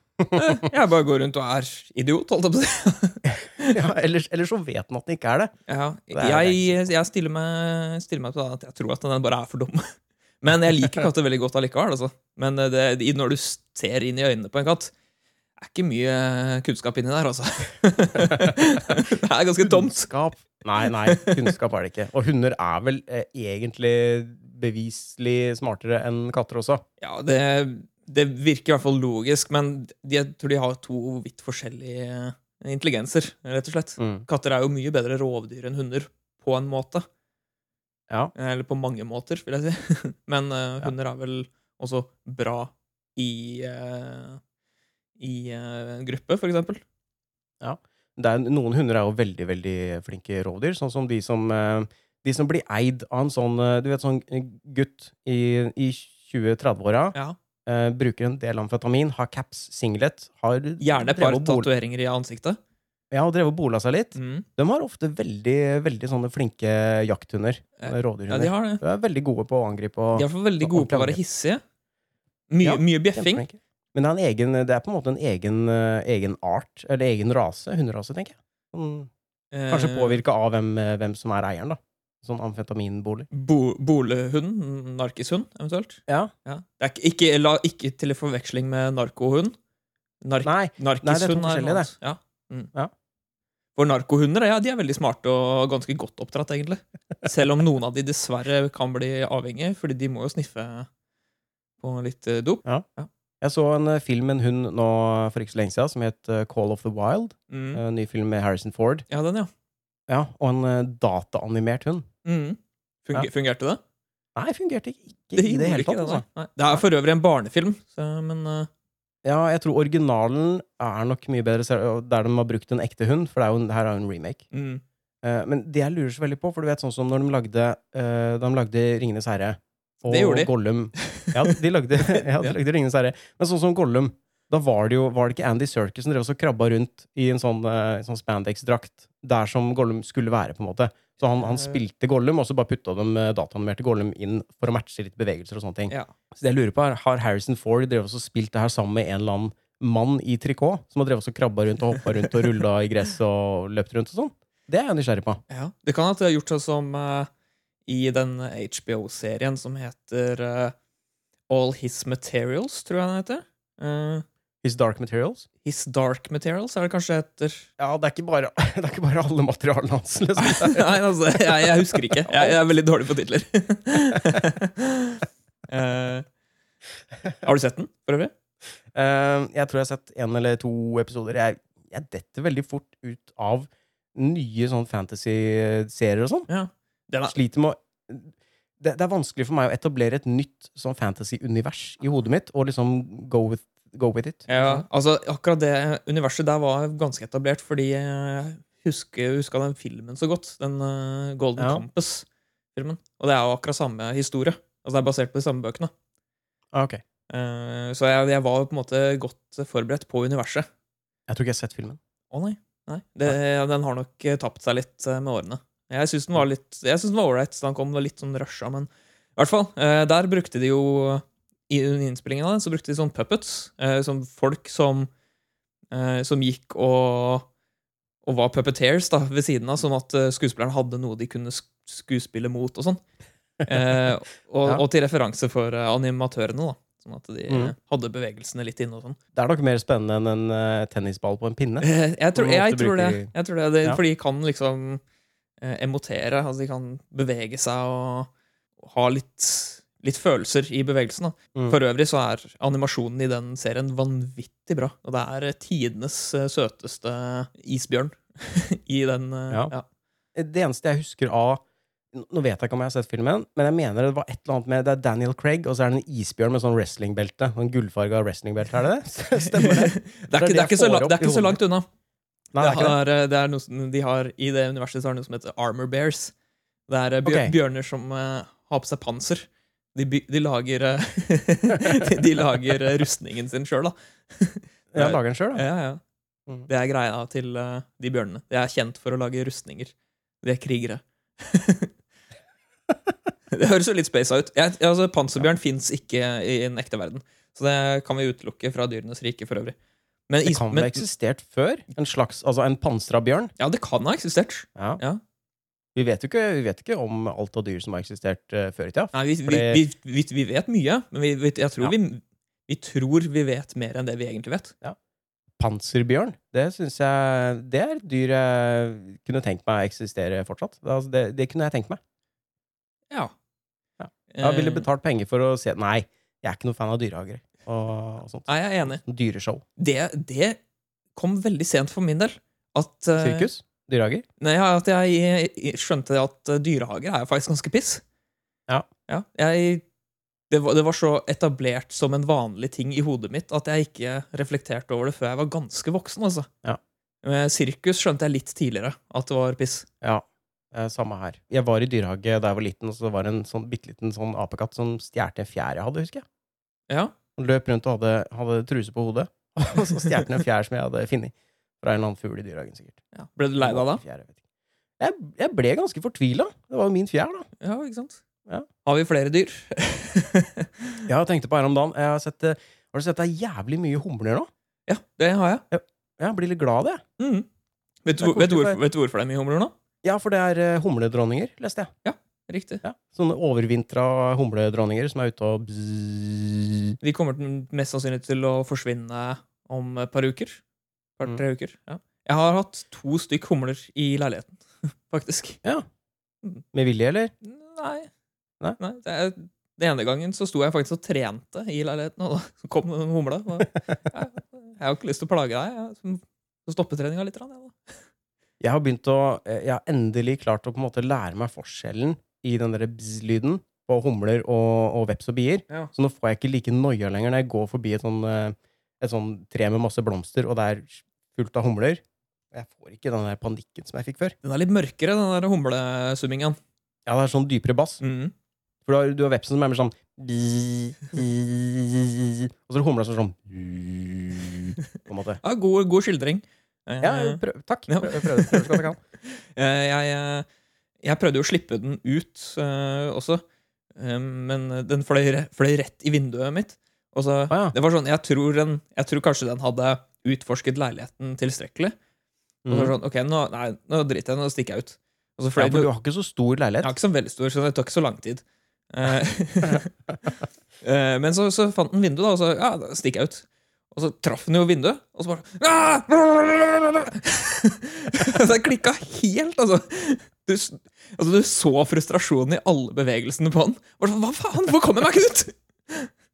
eh, Jeg bare går rundt og er idiot, holdt jeg på å si. Ja, ellers, ellers så vet den at den ikke er det. Ja, Det er jeg, jeg stiller meg, stiller meg på det at jeg tror at den bare er for dum. Men jeg liker katter veldig godt allikevel. Altså. Men det, i- når du ser inn i øynene på en katt, er ikke mye kunnskap inni der, altså. det er ganske tomt. Kunnskap. Nei, nei, kunnskap er det ikke. Og hunder er vel eh, egentlig beviselig smartere enn katter også. Ja, det, det virker i hvert fall logisk, men de, jeg tror de har to vidt forskjellige intelligenser, rett og slett. Katter er jo mye bedre rovdyr enn hunder, på en måte. Eh, Ja. Eller på mange måter, vil jeg si. Men eh, hunder er vel også bra i, eh, i eh, gruppe, for eksempel. Det er, noen hunder er jo veldig, veldig flinke rovdyr, sånn som de som, eh, de som blir eid av en sånn, eh, du vet, sånn gutt i, i 20-30-åra, Ja. eh, bruker en del amfetamin, har caps, singlet, har Gjerne et drevet par og bol- tatoveringer i ansiktet. Ja, og drevet og bola seg litt. Mm. De har ofte veldig, veldig sånne flinke jakthunder, eh, Ja. Ja, rådyrhunder. de har det. De er veldig gode på å angripe og De er i hvert fall veldig Og gode på å ordentlig være hissige. Mye, Ja, mye bjeffing. Kjempeflinke. Men det er, en egen, det er på en måte en egen, eh, egen art, eller egen rase, hunderase, tenker jeg. Sånn, kanskje Eh, påvirka av hvem, eh, hvem som er eieren, da. Sånn amfetaminbolig. Bo, Bolehund? Narkishund, eventuelt? Ja. Ja. Det er ikke, ikke, la, ikke til forveksling med narkohund. Nark, Nei, narkishund nei, det er to noe forskjellige, annet. Ja. Mm. Ja. For narkohunder ja, de er veldig smarte og ganske godt oppdratt, egentlig. Selv om noen av de dessverre kan bli avhengige, fordi de må jo sniffe på litt eh, dop. jeg så en eh, film med en hund nå for ikke så lenge siden som het eh, Call of the Wild. Mm. En ny film med Harrison Ford. Ja, den, ja. Ja, Og en eh, dataanimert hund. Mm. Funge, Ja. Fungerte Fungerte det? Nei, fungerte ikke, ikke i det gjorde hele ikke tatt. det, Altså. nei. Nei. Det er for øvrig en barnefilm, så, men eh, Ja, jeg tror originalen er nok mye bedre selv- der de har brukt en ekte hund, for det er jo, en- her er jo en remake. mm. Eh, men det jeg lurer så veldig på, for du vet sånn som når de lagde, eh, de lagde Ringenes herre og Det gjorde de. Gollum Ja, de lagde, ja, de Ja. lagde Ringenes herre. Men sånn som Gollum, da var det jo var det ikke Andy Serkis som drev og så krabba rundt i en sånn, eh, sånn spandex-drakt der som Gollum skulle være, på en måte. Så han, han Eh. spilte Gollum, og så bare putta de eh, dataanimerte Gollum inn for å matche litt bevegelser og sånne ting. Ja. Så det jeg lurer på er, Har Harrison Ford drevet og spilt det her sammen med en eller annen mann i trikot? Som har drevet og krabba rundt og hoppa rundt og rulla i gresset og løpt rundt og sånn? Det er jeg nysgjerrig på. Ja, Det kan at det har gjort seg som eh, i den HBO-serien som heter eh, All His Materials, tror jeg den heter. Eh, His Dark Materials? His Dark Materials er det kanskje heter. Ja, det er ikke bare, det er ikke bare alle materialene hans. Liksom. Nei, altså, jeg, jeg husker ikke. Jeg, jeg er veldig dårlig på titler. Eh, har du sett den, for øvrig? Eh, jeg tror jeg har sett en eller to episoder. Jeg, jeg detter veldig fort ut av nye sånn fantasy-serier og sånn. Ja. Den er, Sliter med å det, det er vanskelig for meg å etablere et nytt sånn fantasy-univers i hodet mitt, og liksom go with, go with it. ja, altså, akkurat det universet der var ganske etablert, fordi jeg husker, husker den filmen så godt. Den eh, Golden Ja. Campus-filmen. Og det er jo akkurat samme historie. Altså, det er basert på de samme bøkene. Ah, ok. Eh, så jeg, jeg var jo på en måte godt forberedt på universet. Jeg tror ikke jeg har sett filmen. Å nei. nei. Det, Den har nok eh, tapt seg litt eh, med årene. Jeg syns den var litt Jeg synes den var ålreit. så Den kom litt sånn rusha, men i hvert fall. eh, Der brukte de jo I innspillingen av den så brukte de sånn puppets. eh, Sånn folk som eh, Som gikk og og var puppeteers da, ved siden av, sånn at eh, skuespillerne hadde noe de kunne sk- skuespille mot. og sånn. Eh, og, Ja. og til referanse for eh, animatørene, da. Sånn at de eh, Mm. hadde bevegelsene litt inne og sånn. Det er nok mer spennende enn en eh, tennisball på en pinne. Eh, Jeg tror, Som man jeg ofte tror det. bruker i- Jeg tror det, det Ja. For de kan liksom eh, emotere. Altså de kan bevege seg og, og ha litt, litt følelser i bevegelsen. Da. Mm. For øvrig så er animasjonen i den serien vanvittig bra. Og det er tidenes eh, søteste isbjørn i den. eh, Ja. Ja. Det eneste jeg husker av Nå vet jeg ikke om jeg har sett filmen, men jeg mener det var et eller annet med Det er Daniel Craig, og så er det en isbjørn med sånn wrestlingbelte. Sånn gullfarga wrestlingbelte, er det det? Stemmer det? Det er ikke, det er ikke, så, jeg får langt, det opp er ikke så i hodet langt unna. Nei, det er det ikke det. er, eh, det er noe som de har, I det universet så er det noe som heter armor bears. Det er eh, bjør, Ok. bjørner som eh, har på seg panser. De, by- de lager, eh, de, de lager eh, rustningen sin sjøl, da. Jeg lager den sjøl, da. Ja, ja. Mm. Det er greia til eh, de bjørnene. De er kjent for å lage rustninger. De er krigere. det høres jo litt space ut. Jeg, altså, panserbjørn fins ikke i den ekte verden. Så det kan vi utelukke fra dyrenes rike for øvrig. Men Det is- kan vel men- ha eksistert før? En slags, altså en pansra bjørn? Ja, det kan ha eksistert. Ja. Ja. Vi, vet jo ikke, vi vet ikke om alt av dyr som har eksistert eh, før i tida. Nei, vi, vi, Fordi- vi, vi, vi vet mye, men vi, vi, jeg tror Ja. vi, vi tror vi vet mer enn det vi egentlig vet. Panserbjørn, det syns jeg Det er et dyr jeg kunne tenkt meg eksistere fortsatt. Det, altså, det, det kunne jeg tenkt meg. Ja. Ja. Eh, Jeg ville betalt penger for å se Nei, jeg er ikke noe fan av dyrehager og, og sånt. Nei, jeg er Eh. enig. Dyreshow. Det, det kom veldig sent for min del. At, eh, Sirkus? Dyrehager? Nei, ja, at jeg eh, skjønte at eh, dyrehager er jo faktisk ganske piss. Ja. jeg, det, var, det var så etablert som en vanlig ting i hodet mitt at jeg ikke reflekterte over det før jeg var ganske voksen. altså. Ja. Men sirkus skjønte jeg litt tidligere at det var piss. Ja. eh, Samme her. Jeg var i dyrehage da jeg var liten, og så var det en sånn bitte liten sånn apekatt som stjal en fjær jeg hadde, husker jeg. Ja, Han løp rundt og hadde, hadde truse på hodet. Og så stjal han en fjær som jeg hadde funnet. Fra en eller annen fugl i dyrehagen, sikkert. ja. Ble du lei deg da? Fjær, jeg, vet ikke. jeg, jeg ble ganske fortvila. Det var jo min fjær, da. Ja, ikke sant? Ja. Har vi flere dyr? Ja, Jeg tenkte på her om dagen jeg har, sett, eh, har du sett det er jævlig mye humler nå? ja, det har jeg. Jeg blir litt glad av det. Mhm. Vet, du, Det er vet, du koselig, hvorfor, vet du hvorfor det er mye humler nå? Ja, for det er eh, humledronninger, leste jeg. Riktig. Ja. Sånne overvintra humledronninger som er ute og bzzz. De kommer til- mest sannsynlig til å forsvinne om et par uker. Par, Mm. tre uker. Ja. Jeg har hatt to stykk humler i leiligheten, faktisk. Med vilje, eller? Nei. Nei? det er, den ene gangen så sto jeg faktisk og trente i leiligheten, og da kom den humla. Og, ja, jeg har jo ikke lyst til å plage deg. Jeg må stoppe treninga litt. grann, jeg, da. Jeg har begynt å eh, Jeg har endelig klart å på en måte lære meg forskjellen i den der bzz-lyden på humler og, og veps og bier. Ja. Så nå får jeg ikke like noia lenger når jeg går forbi et sånn, eh, et sånn tre med masse blomster, og det er fullt av humler. Jeg får ikke den der panikken som jeg fikk før. Den er litt mørkere, den der humlesumminga. Ja, det er sånn dypere bass. Mm. For du har, du har vepsen som er mer sånn bzz, bzz, Og så er det humla som er sånn På en måte. Ja, god, god skildring. Eh, Ja, prøv, takk. Ja. Prøv, prøv, prøv så godt jeg kan. eh, jeg, eh, jeg prøvde jo å slippe den ut eh, også, eh, men den fløy, re- fløy rett i vinduet mitt. Og så, Ah, ja. det var sånn, jeg tror, den, jeg tror kanskje den hadde utforsket leiligheten tilstrekkelig. Og så var det sånn, ok, nå, nei, nå driter jeg, nå stikker jeg ut. Og så Ja, fløy Mm. for den du har ikke så stor Jeg leilighet. er ikke så veldig stor, så det tok ikke så lang tid. Eh, eh, Men så, så fant den vinduet, da, og så ja, da stikker jeg ut. Og så traff den jo vinduet, og så bare «Ah!» Det klikka helt, altså. Du, s- altså. du så frustrasjonen i alle bevegelsene på den. Bare sånn, Hva faen, hvorfor kommer jeg meg ikke ut?!